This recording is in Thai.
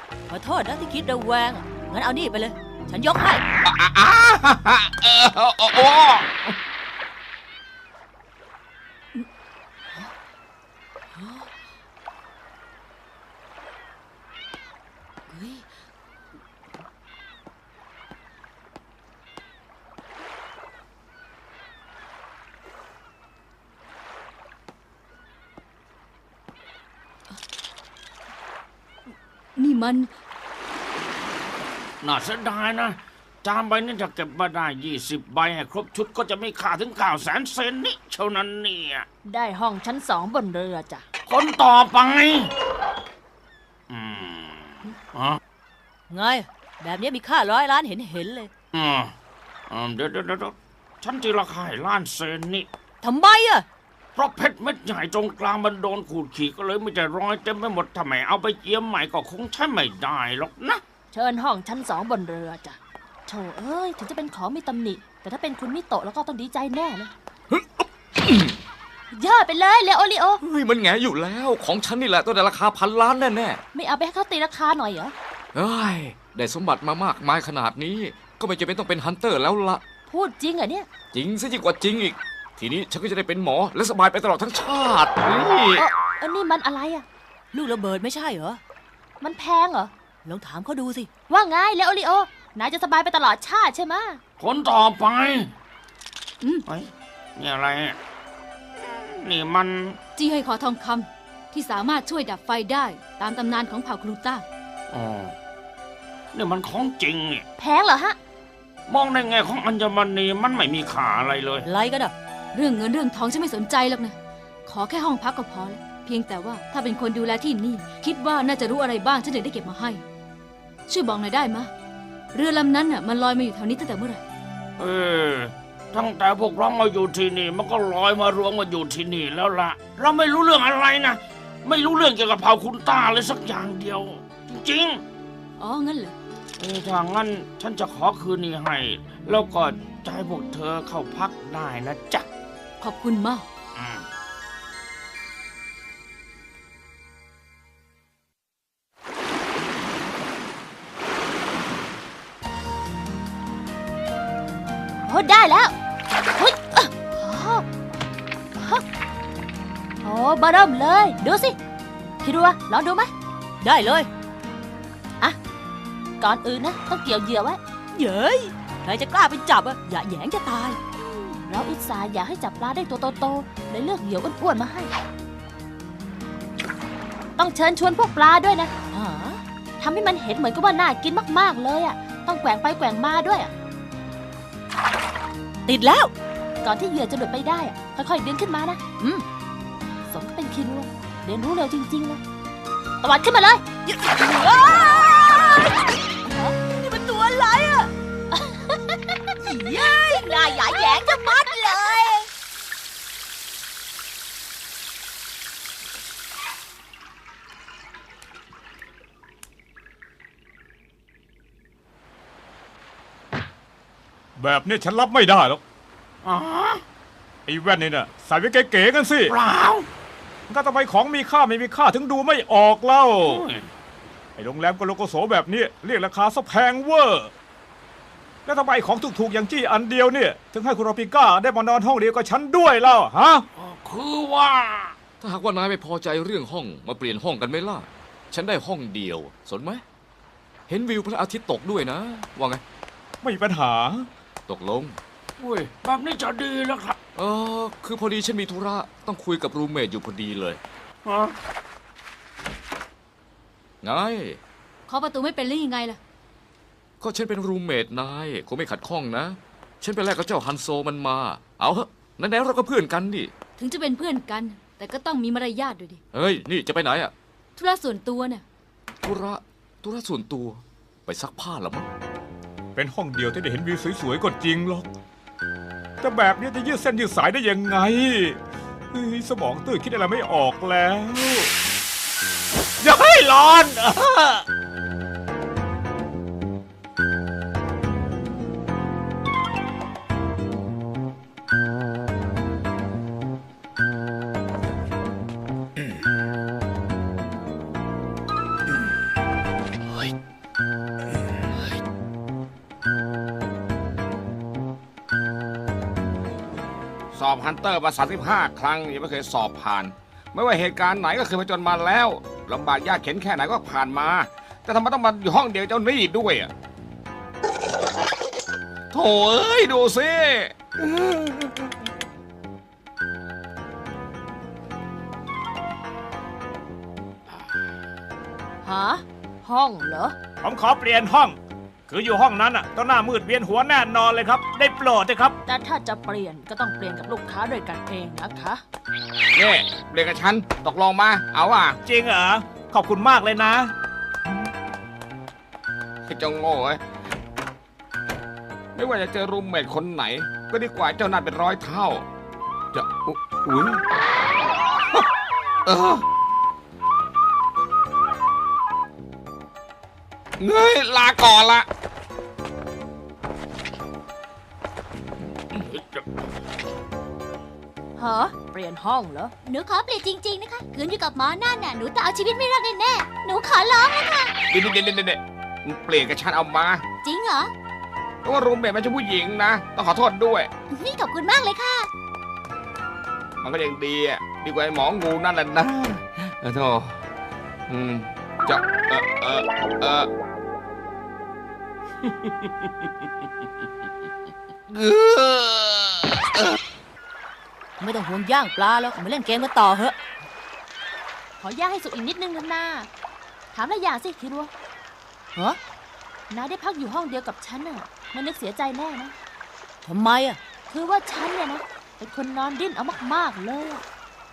ขอโทษนะที่คิดระแวงอะงั้นเอานี่ไปเลย ฉันยกให้ อะอะอะเออโอ้โอ้ มัน น่าเสียดายนะ จานใบนี้จะเก็บมาได้ 20 ใบให้ครบชุดก็จะไม่ขาดถึงข่าวแสนเซนนี่เท่านั้นเนี่ย ได้ห้องชั้นสองบนเรือจ้ะ คนต่อไป อืมอ๋อไง แบบนี้มีค่าร้อยล้านเห็นเห็นๆเลย อืมอืมเดี๋ยวเดี๋ยวเดี๋ยวฉันตีราคาให้ล้านเซนนี่ทำไมอะ เพราะเพชรเม็ดใหญ่ตรงกลางมันโดนขูดขีดก็เลยไม่จะรอยเต็มไปหมดทำไมเอาไปเจียมใหม่ก็คงใช้ไม่ได้หรอกนะ เชิญห้องชั้นสองบนเรือจ้ะโถเอ้ย ถึงจะเป็นของมีตำหนิ แต่ถ้าเป็นคุณมิโตะแล้วก็ต้องดีใจแน่เลยยอดไปเลยเลโอริโอ เฮ้ยมันแงอยู่แล้วของฉันนี่แหละต้องได้ราคาพันล้านแน่ไม่เอาไปให้เขาตีราคาหน่อยเหรอ ๆเฮ้ยได้สมบัติมามากมายขนาดนี้ ก็ไม่จำเป็นต้องเป็นฮันเตอร์แล้วละพูดจริงเหรอเนี่ย จริงซะยิ่งกว่าจริงอีก ทีนี้ฉันก็จะได้เป็นหมอและสบายไปตลอดทั้งชาตินี่เออเออนี่มันอะไรอะ ลูกระเบิดไม่ใช่เหรอ มันแพงเหรอ ลองถามเขาดูสิ ว่าไงเลโอริโอนายจะสบายไปตลอดชาติใช่ไหมะ คนต่อไปอืม เฮ้ยนี่อะไรอะนี่มันจี้ให้ขอทองคที่สามารถช่วยดับไฟได้ตามตำนานของเผ่าครูต้า อ๋อนี่มันของจริงนี่แพงเหรอฮะ มองในแง่ของอัญมณีมันไม่มีค่าอะไรเลยอะไรกันอะ เรื่องเงินเรื่องทองฉันไม่สนใจหรอกนะ ขอแค่ห้องพักก็พอแล้วเพียงแต่ว่าถ้าเป็นคนดูแลที่นี่ คิดว่าน่าจะรู้อะไรบ้างฉันถึงได้เก็บมาให้ ช่วยบอกหน่อยได้มะ เรือลำนั้นน่ะมันลอยมาอยู่แถวนี้ตั้งแต่เมื่อไหร่ เออ ตั้งแต่พวกเรามาอยู่ที่นี่ มันก็ลอยมารวมมาอยู่ที่นี่แล้วล่ะเราไม่รู้เรื่องอะไรนะ ไม่รู้เรื่องเกี่ยวกับเผ่าคุณตาเลยสักอย่างเดียว จริงอ๋อ งั้นเหรอๆเออถ้างั้นฉันจะขอคืนนี้ให้ แล้วก็จะให้พวกเธอเข้าพักได้นะจ๊ะ ขอบคุณมาก โอ้ได้แล้วเฮ้ยอะอ๋อฮะโอ้บาเริ่มเลย ดูสิ คิดว่าลองดูไหมได้เลยก่อนอื่นนะ ต้องเกี่ยวเหยื่อไว้ เย้ยใครจะกล้าไปจับอะอย่าแหยงจะตาย เราอุตส่าห์อยากให้จับปลาได้ตัวโตๆเลยเลือกเหยื่ออ้วนๆมาให้ ต้องเชิญชวนพวกปลาด้วยนะฮะทำให้มันเห็นเหมือนกับว่าน่ากินมากๆเลยอะ ต้องแกว่งไปแกว่งมาด้วยอะ ติดแล้ว ก่อนที่เหยื่อจะหลุดไปได้อะ ค่อยๆดึงขึ้นมานะ อืม สมเป็นคิรัวเรียนรู้เร็วจริงๆเลยตวัดขึ้นมาเลย ย้ยน่าหยาแหยงจะมัดเลย แบบนี้ฉันรับไม่ได้หรอกอ๋อไอ้แว่นนี่น่ะใส่ไว้เก๋ๆกันสิเปล่าก็ทำไมของมีค่าไม่มีค่าถึงดูไม่ออกเล่าโอ้ยไอ้โรงแรมกโลโกโสแบบนี้ เรียกราคาซะแพงเวอร์ แล้วทำไมของถูกๆอย่างจี้อันเดียวเนี่ย ถึงให้คุณโรปิก้าได้มานอนห้องเดียวกับฉันด้วยเล่าฮะคือว่า ถ้าหากว่านายไม่พอใจเรื่องห้องมาเปลี่ยนห้องกันไหมล่ะ ฉันได้ห้องเดียว สนไหม เห็นวิวพระอาทิตย์ตกด้วยนะ ว่าไง ไม่มีปัญหา ตกลงอุ้ยแบบนี้จะดีแล้วครับ เออ คือพอดีฉันมีธุระต้องคุยกับรูมเมทอยู่พอดีเลยฮะไงขอประตูไม่เป็นหรือยังไงล่ะ ก็ฉันเป็นรูมเมทนายคงไม่ขัดข้องนะ ฉันไปแลกกับเจ้าฮันโซมันมา เอาเถอะไหนๆเราก็เพื่อนกันดิถึงจะเป็นเพื่อนกัน แต่ก็ต้องมีมารยาทด้วยดิ เฮ้ย นี่จะไปไหนอะธุระส่วนตัวเนี่ยธุระธุระส่วนตัว ไปซักผ้าเหรอมั้ง เป็นห้องเดียวที่ได้เห็นวิวสวยๆก็จริงหรอก แต่แบบนี้จะยืดเส้นยืดสายได้ยังไงเฮ้ยสมองตื่นคิดอะไรไม่ออกแล้ว อย่าให้ร้อน นเตอร์มา35 ครั้งยังไม่เคยสอบผ่าน ไม่ว่าเหตุการณ์ไหนก็เคยผจญมาแล้วลำบากยากเข็นแค่ไหนก็ผ่านมา แต่ทำไมต้องมาอยู่ห้องเดียวเจ้านี่ด้วยอะโถ่เอ้ยดูสิหาห้องเหรอผมขอเปลี่ยนห้อง คืออยู่ห้องนั้นอะต้องหน้ามืดเวียนหัวแน่นอนเลยครับ ได้โปรดเลยครับแต่ถ้าจะเปลี่ยนก็ต้องเปลี่ยนกับลูกค้าด้วยกันเองนะคะนี่เรียกกับฉันตกลงมา เอาอะจริงเหรอขอบคุณมากเลยนะ ไอ้เจ้าโง่เอ้ยไม่ว่าจะเจอรูมเมทคนไหน ก็ดีกว่าเจ้านั่นเป็นร้อยเท่า จะอุ๊อุ้ยเออ เงยลาก่อนละฮะเปลี่ยนห้องเหรอ หนูขอเปลี่ยนจริง ๆ นะคะคืนอยู่กับหมอนั่นน่ะ หนูต้องเอาชีวิตไม่รอดแน่ๆ หนูขอร้องนะคะ เดี๋ยวเดี๋ยวเดี๋ยวเดี๋ยวมึงเปลี่ยนกับฉันเอามาจริงเหรอเพราะว่ารูมเมทมันจะผู้หญิงนะ ต้องขอโทษด้วย นี่ขอบคุณมากเลยค่ะ มันก็ยังดีอะ ดีกว่าไอ้หมองูนั่นแหละนะเออโธ่อืมจะเออเออเออเออ ไม่ต้องห่วงย่างปลาแล้วมาเล่นเกมกันต่อเหอะอย่างให้สุกอีกนิดนึงนะนาถามอะไรอย่างสิคิรัวฮะนายได้พักอยู่ห้องเดียวกับฉันน่ะไม่นึกเสียใจแน่นะทำไมอะ คือว่าฉันเนี่ยนะเป็นคนนอนดิ้นเอามากๆเลยอะ